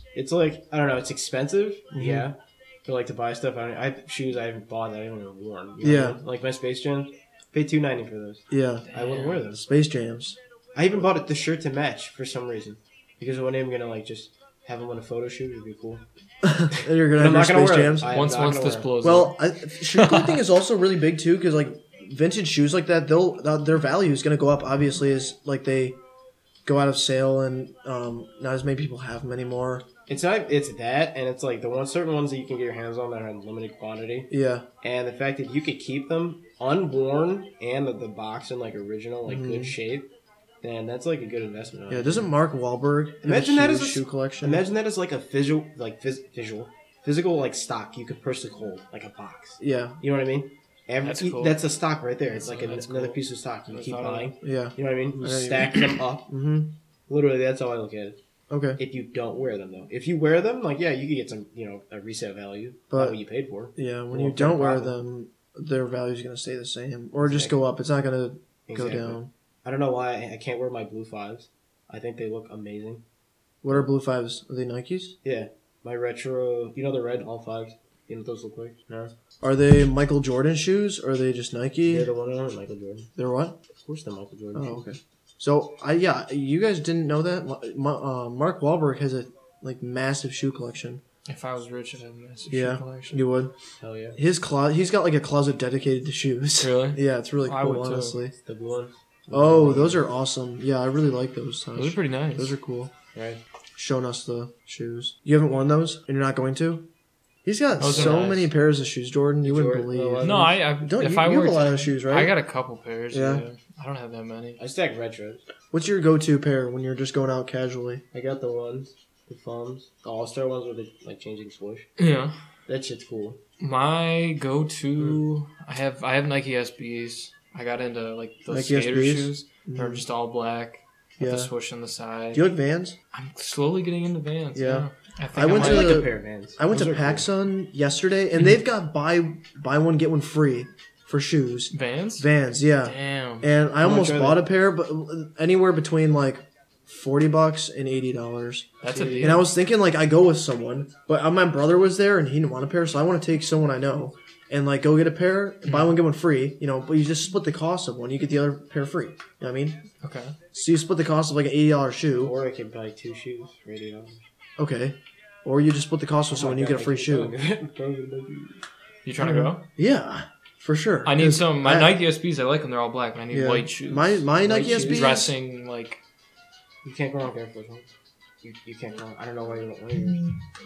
It's like I don't know. It's expensive. Mm-hmm. Mhm. Yeah. But like to buy stuff. I, don't, I have shoes I haven't bought that I haven't even worn. you know what Yeah. I mean? Like my Space Jam, paid two ninety for those. Yeah, I wouldn't wear Damn. those. Space Jams. I even bought it the shirt to match for some reason because one day I'm gonna like just have them on a photo shoot. It'd be cool. And you're gonna But have I'm your not gonna Space wear Jams. it. I am Once not once gonna this wear it. blows up. Well, I, shoe collecting is also really big too, because like vintage shoes like that, they'll uh, their value is going to go up. Obviously, as like they go out of sale and um, not as many people have them anymore. It's not. It's that, and it's like the one certain ones that you can get your hands on that are in limited quantity, Yeah, and the fact that you could keep them unworn and the, the box in like original, like good shape. Then that's like a good investment. yeah. Doesn't Mark Wahlberg have Imagine a that huge as a- shoe collection? Imagine that as like a visual, like phys- visual, physical, like stock you could personally hold, like a box. yeah, You know what I mean? Every, e, That's that's, cool. a stock right there. It's like an, That's another cool. piece of stock you That's keep not a- buying. yeah. You know what I mean? You I know what you stack them up. Mm-hmm. Literally, that's how I look at it. Okay. If you don't wear them though, if you wear them, like yeah, you could get some, you know, a resale value. But- But what you paid for. Yeah, when Oh, Well, you don't no wear them, problem. their value is going to stay the same or just Exactly. go up. It's not going to Exactly. go down. I don't know why I, I can't wear my blue fives. I think they look amazing. What are blue fives? Are they Nikes? Yeah, my retro. You know the red all fives. You know what those look like? No, Are they Michael Jordan shoes or are they just Nike? they're They're, the one and only Michael Jordan. what? Of course, they're Michael Jordan. Oh, okay. So I yeah, you guys didn't know that Ma- Ma- uh, Mark Wahlberg has a like massive shoe collection. If I was rich, I'd have a massive Yeah. shoe collection. You would Hell yeah, his closet. He's got like a closet dedicated to shoes. Really? Yeah, it's really cool. I would, too. honestly. the blue one. Oh, those are awesome. Yeah, I really like those. Tosh. Those are pretty nice. Those are cool. Right. Showing us the shoes. You haven't worn those, and you're not going to. He's got Those are so nice. many pairs of shoes, Jordan. You wouldn't Jordan- believe. oh, I- no, I, I Don't if you, I you were have a lot to, of shoes, I right? got a couple pairs. Yeah. Yeah. I don't have that many. I stack retros. What's your go-to pair when you're just going out casually? I got the ones, the thumbs, the All Star ones with the like changing swoosh. Yeah. That shit's cool. My go-to, Mm-hmm. I have I have Nike SBs. I got into like those Nike skater SBs? shoes. Mm. They're just all black with Yeah. the swoosh on the side. Do you like Vans? I'm slowly getting into Vans. Yeah. Yeah. I think went I to- like a pair of Vans. I went Those to are cool. PacSun yesterday, and they've got buy buy one get one free for shoes. Vans. Vans, yeah. Damn. And I almost try bought that. a pair, but anywhere between like forty bucks and eighty dollars. That's a And I deal. was thinking like I go with someone, but uh, my brother was there and he didn't want a pair, so I want to take someone I know and like go get a pair, buy one get one free. You know, but you just split the cost of one, you get the other pair free. You know what I mean? Okay. So you split the cost of like an eighty dollar shoe, Or I can buy two shoes, radio. okay, or you just split the cost with someone, you get a free shoe. You trying to go? Yeah, for sure. I need some. My Mm-hmm. I- Nike SBs. I like them. They're all black. but I need Yeah. white shoes. My my White Nike shoes. SB dressing like You can't go wrong with Air Force Ones. You, you can't go wrong. I don't know why you don't wear Mm-hmm. yours.